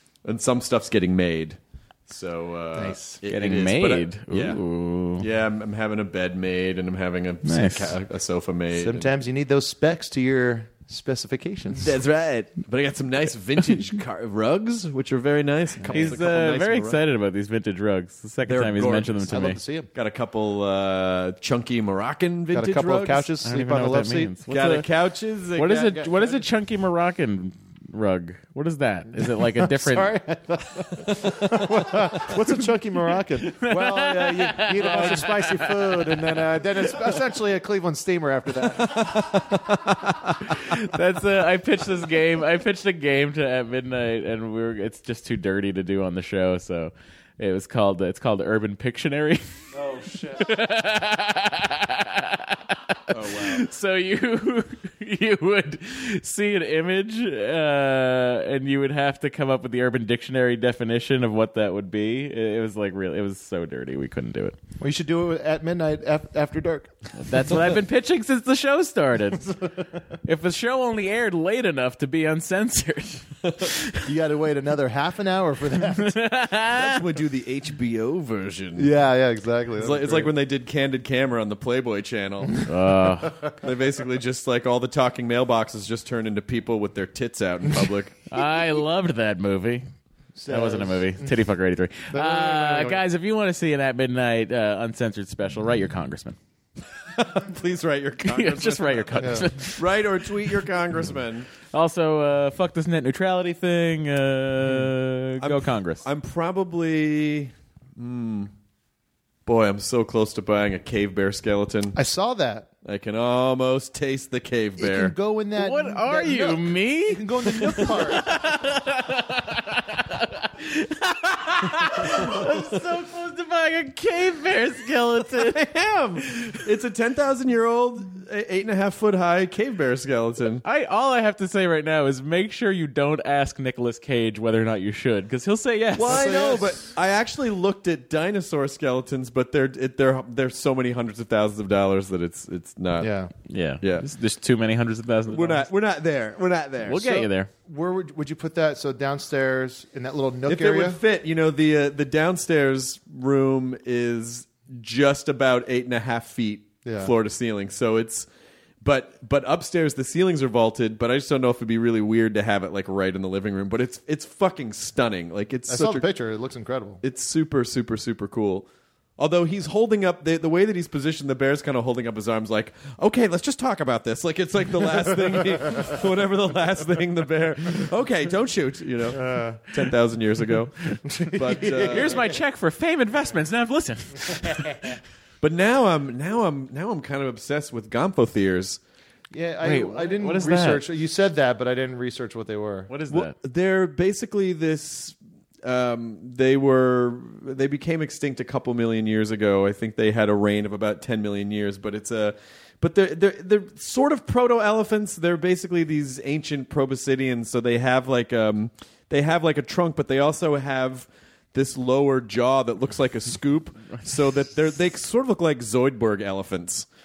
and some stuff's getting made. So uh, Nice. it- Getting it is, but, uh, made. yeah. Ooh. Yeah, I'm, I'm having a bed made, and I'm having a Nice. ca- a sofa made. and- Sometimes you need those specs to your specifications. That's right. But I got some nice vintage car- rugs, which are very nice. A couple- He's a uh, couple nice very rugs. excited about these vintage rugs. The second They're time he's gorgeous. mentioned I'd them to love me. to see him. Got a couple uh, chunky Moroccan Got vintage a couple rugs. of couches. I don't Sleep even on know the what love that seat. means. What's Got a- a, couches. What is got- it? got- What is a chunky Moroccan rug? What is that? Is it like a different? Sorry. What's a chunky Moroccan? well, uh, you you eat a bunch of spicy food, and then uh, then it's essentially a Cleveland steamer after that. That's a, I pitched this game. I pitched a game to at midnight, and we were. It's just too dirty to do on the show, so it was called. It's called Urban Pictionary. Oh shit! oh wow! So you you would see an image uh, and you would have to come up with the Urban Dictionary definition of what that would be. It, it was like really, it was so dirty we couldn't do it. Well, you should do it at midnight af- after dark. That's what I've been pitching since the show started. if the show only aired late enough to be uncensored, You got to wait another half an hour for that. We do the HBO version. yeah, yeah, exactly. It's like, it's like when they did Candid Camera on the Playboy channel. Uh. they basically just like all the talking mailboxes just turned into people with their tits out in public. I loved that movie. That wasn't a movie. Titty Fucker 83. Uh, guys, if you want to see an At Midnight uh, uncensored special, write your congressman. Please write your Yeah, congressman. Just write your congressman. write or tweet your congressman. Also, uh, fuck this net neutrality thing. Uh, go Congress. Mm-hmm. I'm probably. hmm, boy, I'm so close to buying a cave bear skeleton. I saw that. I can almost taste the cave You bear. can go in that. what are that you, nook. You me? can go in the nook part. so close to buying a cave bear skeleton. I am. It's a 10,000 year old, eight and a half foot high cave bear skeleton. I all I have to say right now is make sure you don't ask Nicolas Cage whether or not you should, because he'll say yes. Well, I know, but I actually looked at dinosaur skeletons, but they're it, they're they're so many hundreds of thousands of dollars that it's it's not. yeah. Yeah, Yeah. There's, there's too many hundreds of thousands. of we're dollars. not we're not there. We're not there. We'll get So- you there. Where would, would you put that? So downstairs in that little nook if it area. would fit, you know, the uh, the downstairs room is just about eight and a half feet Yeah. floor to ceiling, so it's. But but upstairs the ceilings are vaulted, but I just don't know if it'd be really weird to have it like right in the living room. But it's it's fucking stunning. Like it's I such saw the a, picture. It looks incredible. It's super, super, super cool. Although he's holding up the, the way that he's positioned, the bear's kind of holding up his arms, like, okay, let's just talk about this. Like it's like the last thing, he, whatever the last thing the bear. Okay, don't shoot. You know, ten thousand years ago. But uh, Here's my check for Fame Investments. Now listen. but now I'm now I'm now I'm kind of obsessed with gomphotheres. Yeah, I, Wait, I didn't what is research. You said that, but I didn't research what they were. What is Well, that? they're basically this. Um, they were they became extinct a couple million years ago. I think they had a reign of about ten million years, but it's a but they're they're, they're sort of proto elephants. They're basically these ancient proboscideans. So they have like um they have like a trunk, but they also have this lower jaw that looks like a scoop. So that they're they sort of look like Zoidberg elephants.